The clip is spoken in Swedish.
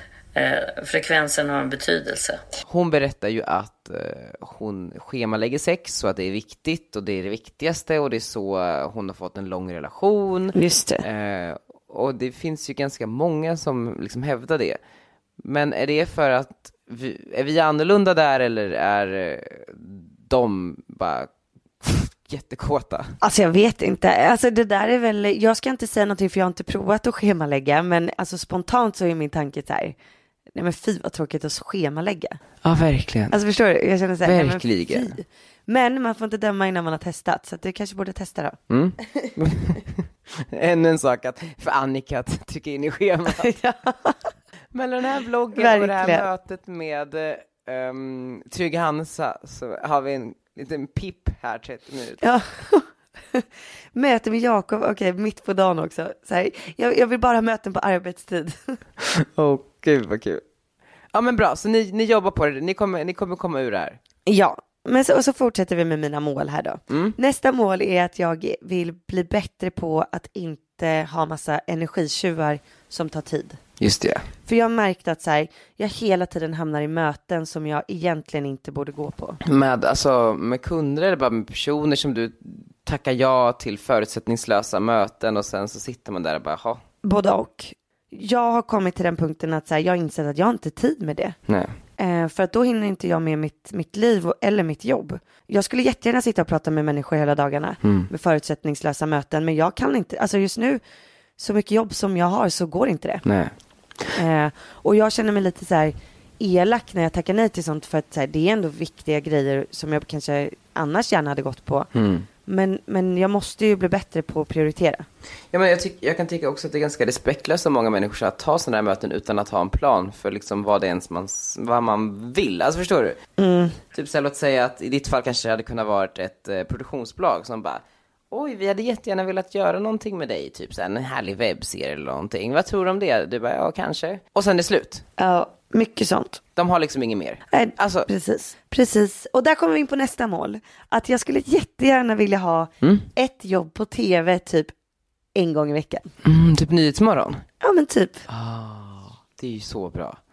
eh, frekvensen har en betydelse. Hon berättar ju att eh, hon schemalägger sex så att det är viktigt och det är det viktigaste och det är så eh, hon har fått en lång relation. just det. Eh, och det finns ju ganska många som liksom hävdar det. Men är det för att vi, är vi annorlunda där eller är eh, de bara jättekåta? Alltså jag vet inte. Alltså det där är väl, jag ska inte säga någonting för jag har inte provat att schemalägga, men alltså spontant så är min tanke så här, nej men fy vad tråkigt att schemalägga. Ja, verkligen. Alltså förstår du? Jag känner så här, nej, men Verkligen. fy. Men man får inte döma innan man har testat, så att du kanske borde testa då. Ännu en sak att, för Annika att trycka in i schemat. Men den här bloggen och det här Verkligen. mötet med eh, um, Trygg Hansa så har vi en liten pipp här 30 minuter. Ja. Möte med Jakob, okej, mitt på dagen också. Så här, jag, jag vill bara ha möten på arbetstid. Åh gud vad kul. Ja men bra, så ni, ni jobbar på det, ni kommer, ni kommer komma ur det här. Ja, men så, och så fortsätter vi med mina mål här då. Nästa mål är att jag vill bli bättre på att inte ha massa energitjuvar som tar tid. Just det. För jag har märkt att så här, jag hela tiden hamnar i möten som jag egentligen inte borde gå på. Med, alltså, med kunder eller bara med personer som du tackar ja till förutsättningslösa möten och sen så sitter man där och bara, jaha, Både och. Jag har kommit till den punkten att så här, jag har insett att jag har inte tid med det. nej. Eh, för att då hinner inte jag med mitt, mitt liv och, eller mitt jobb. Jag skulle jättegärna sitta och prata med människor hela dagarna med förutsättningslösa möten, men jag kan inte, alltså just nu, så mycket jobb som jag har så går inte det. Nej. Eh, och jag känner mig lite så här elak när jag tackar nej till sånt för att så här, det är ändå viktiga grejer som jag kanske annars gärna hade gått på. Men, men jag måste ju bli bättre på att prioritera. Ja, men jag, tyck, jag kan tycka också att det är ganska respektlöst av många människor att ta sådana här möten utan att ha en plan för liksom vad det är ens man, s- vad man vill. Alltså förstår du? Typ så här, låt säga att i ditt fall kanske det hade kunnat vara ett eh, produktionsbolag som bara Oj, vi hade jättegärna velat göra någonting med dig, typ så här, en härlig webbserie eller någonting. Vad tror du om det? Du bara, ja kanske. Och sen är det slut. Ja, mycket sånt. De har liksom inget mer. Eh, Nej, Alltså- precis. Precis. Och där kommer vi in på nästa mål. Att jag skulle jättegärna vilja ha Mm. ett jobb på tv typ en gång i veckan. Mm, typ Nyhetsmorgon. Ja men typ. Det är ju så bra.